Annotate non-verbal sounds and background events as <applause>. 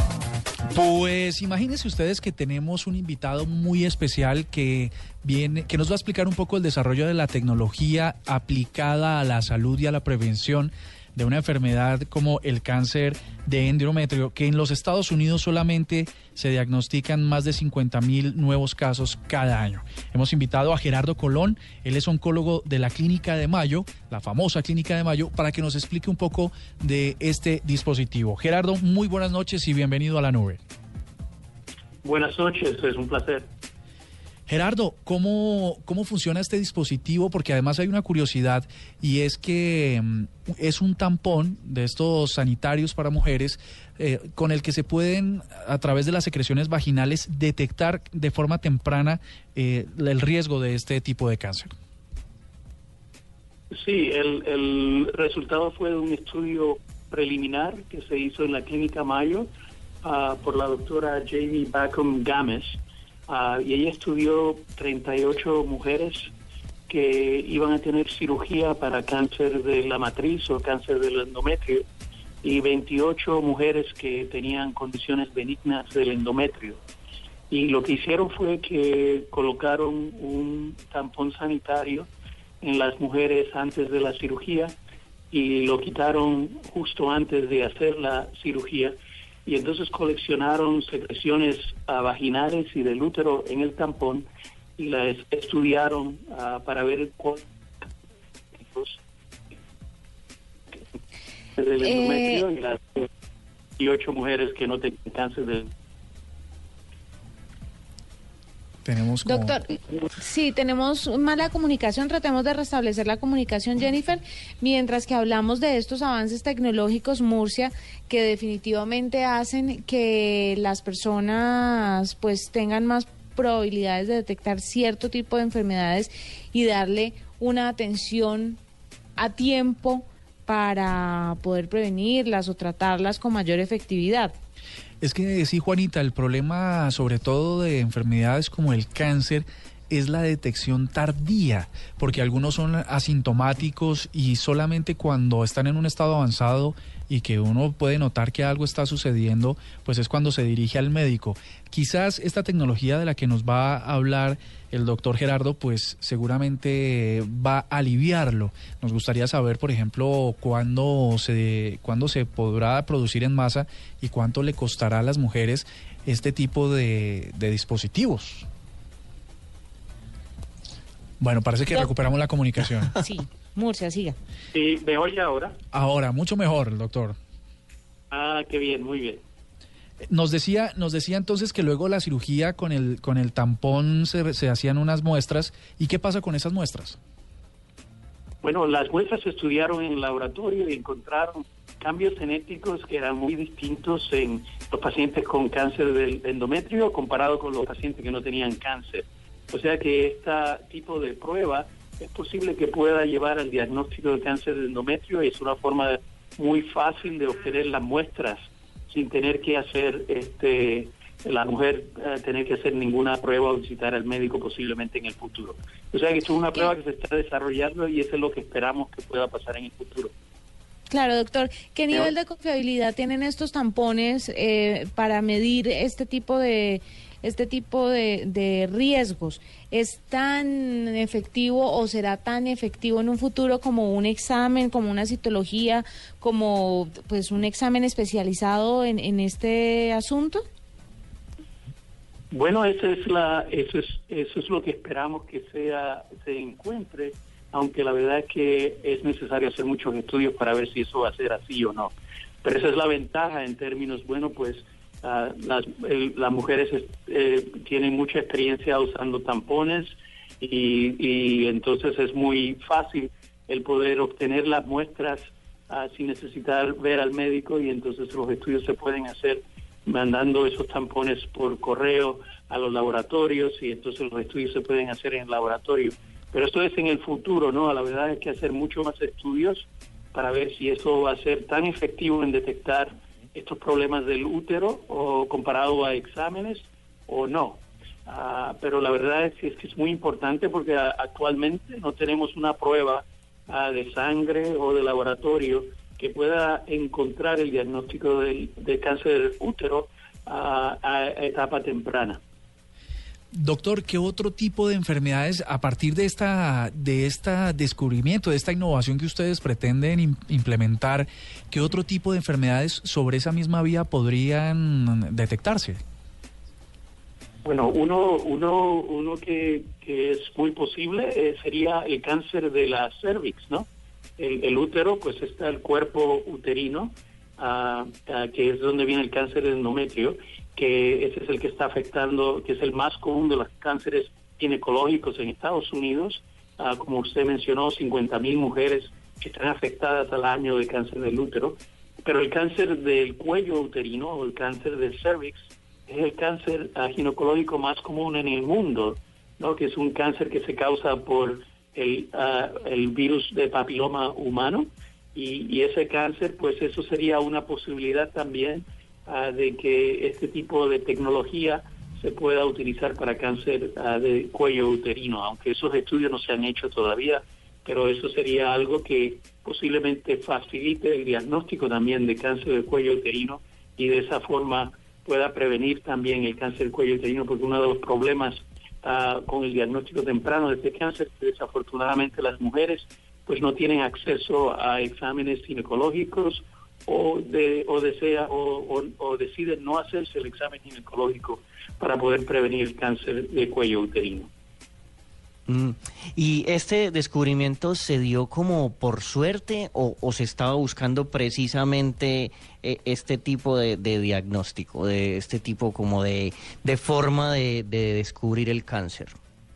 Pues imagínense ustedes que tenemos un invitado muy especial que viene, que nos va a explicar un poco el desarrollo de la tecnología aplicada a la salud y a la prevención de una enfermedad como el cáncer de endometrio, que en los Estados Unidos solamente se diagnostican más de 50 mil nuevos casos cada año. Hemos invitado a Gerardo Colón, él es oncólogo de la Clínica de Mayo, la famosa Clínica de Mayo, para que nos explique un poco de este dispositivo. Gerardo, muy buenas noches y bienvenido a la nube. Buenas noches, es un placer. Gerardo, ¿cómo, ¿cómo funciona este dispositivo? Porque además hay una curiosidad y es que mm, es un tampón de estos sanitarios para mujeres eh, con el que se pueden, a través de las secreciones vaginales, detectar de forma temprana eh, el riesgo de este tipo de cáncer. Sí, el, el resultado fue de un estudio preliminar que se hizo en la Clínica Mayo uh, por la doctora Jamie Backham Games Uh, y ella estudió 38 mujeres que iban a tener cirugía para cáncer de la matriz o cáncer del endometrio y 28 mujeres que tenían condiciones benignas del endometrio. Y lo que hicieron fue que colocaron un tampón sanitario en las mujeres antes de la cirugía y lo quitaron justo antes de hacer la cirugía y entonces coleccionaron secreciones uh, vaginales y del útero en el tampón y las estudiaron uh, para ver cuántos del Eh, endometrio y las y ocho mujeres que no tenían cáncer del Doctor, sí, tenemos mala comunicación, tratemos de restablecer la comunicación, Jennifer, mientras que hablamos de estos avances tecnológicos, Murcia, que definitivamente hacen que las personas pues tengan más probabilidades de detectar cierto tipo de enfermedades y darle una atención a tiempo para poder prevenirlas o tratarlas con mayor efectividad. Es que sí, Juanita, el problema sobre todo de enfermedades como el cáncer es la detección tardía, porque algunos son asintomáticos y solamente cuando están en un estado avanzado y que uno puede notar que algo está sucediendo, pues es cuando se dirige al médico. Quizás esta tecnología de la que nos va a hablar el doctor Gerardo, pues seguramente va a aliviarlo. Nos gustaría saber, por ejemplo, cuándo se, cuándo se podrá producir en masa y cuánto le costará a las mujeres este tipo de, de dispositivos. Bueno, parece que recuperamos la comunicación. <laughs> Sí, Murcia, siga. ¿Sí? ¿Me oye ahora? Ahora, mucho mejor, doctor. Ah, qué bien, muy bien. Nos decía, nos decía entonces que luego la cirugía con el, con el tampón se, se hacían unas muestras. ¿Y qué pasa con esas muestras? Bueno, las muestras se estudiaron en el laboratorio y encontraron cambios genéticos que eran muy distintos en los pacientes con cáncer del endometrio comparado con los pacientes que no tenían cáncer. O sea que este tipo de prueba es posible que pueda llevar al diagnóstico de cáncer del endometrio y es una forma muy fácil de obtener las muestras sin tener que hacer este la mujer eh, tener que hacer ninguna prueba o visitar al médico posiblemente en el futuro. O sea que esto es una prueba que se está desarrollando y eso es lo que esperamos que pueda pasar en el futuro. Claro, doctor. ¿Qué nivel de confiabilidad tienen estos tampones eh, para medir este tipo de este tipo de, de riesgos? ¿Es tan efectivo o será tan efectivo en un futuro como un examen, como una citología, como pues un examen especializado en, en este asunto? Bueno, esa es la, eso es, eso es lo que esperamos que sea, se encuentre, aunque la verdad es que es necesario hacer muchos estudios para ver si eso va a ser así o no. Pero esa es la ventaja en términos, bueno, pues ah, las, el- las mujeres eh, tienen mucha experiencia usando tampones y, y entonces es muy fácil el poder obtener las muestras ah, sin necesitar ver al médico y entonces los estudios se pueden hacer mandando esos tampones por correo a los laboratorios y entonces los estudios se pueden hacer en el laboratorio. Pero esto es en el futuro, ¿no? La verdad es que hacer mucho más estudios para ver si eso va a ser tan efectivo en detectar estos problemas del útero o comparado a exámenes o no. Ah, pero la verdad es que, es que es muy importante porque actualmente no tenemos una prueba ah, de sangre o de laboratorio que pueda encontrar el diagnóstico del, de cáncer del útero a, a etapa temprana. Doctor, ¿qué otro tipo de enfermedades a partir de esta de este descubrimiento, de esta innovación que ustedes pretenden implementar, qué otro tipo de enfermedades sobre esa misma vía podrían detectarse? Bueno, uno uno uno que, es muy posible eh, sería el cáncer de la cervix, ¿no? El, útero, pues está el cuerpo uterino, ah, ah, que es donde viene el cáncer del endometrio que ese es el que está afectando, que es el más común de los cánceres ginecológicos en Estados Unidos. Ah, como usted mencionó, 50 mil mujeres que están afectadas al año de cáncer del útero. Pero el cáncer del cuello uterino o el cáncer del cervix es el cáncer ah, ginecológico más común en el mundo, ¿no? que es un cáncer que se causa por el, ah, el virus de papiloma humano. Y, y ese cáncer, pues eso sería una posibilidad también Ah, de que este tipo de tecnología se pueda utilizar para cáncer ah, de cuello uterino, aunque esos estudios no se han hecho todavía, pero eso sería algo que posiblemente facilite el diagnóstico también de cáncer de cuello uterino y de esa forma pueda prevenir también el cáncer del cuello uterino, porque uno de los problemas ah, con el diagnóstico temprano de este cáncer, desafortunadamente las mujeres pues no tienen acceso a exámenes ginecológicos o, de, o desea o, o, decide no hacerse el examen ginecológico para poder prevenir el cáncer de cuello uterino. Mm. ¿Y este descubrimiento se dio como por suerte o, se estaba buscando precisamente eh, este tipo de, diagnóstico, de este tipo como de, de forma de, descubrir el cáncer?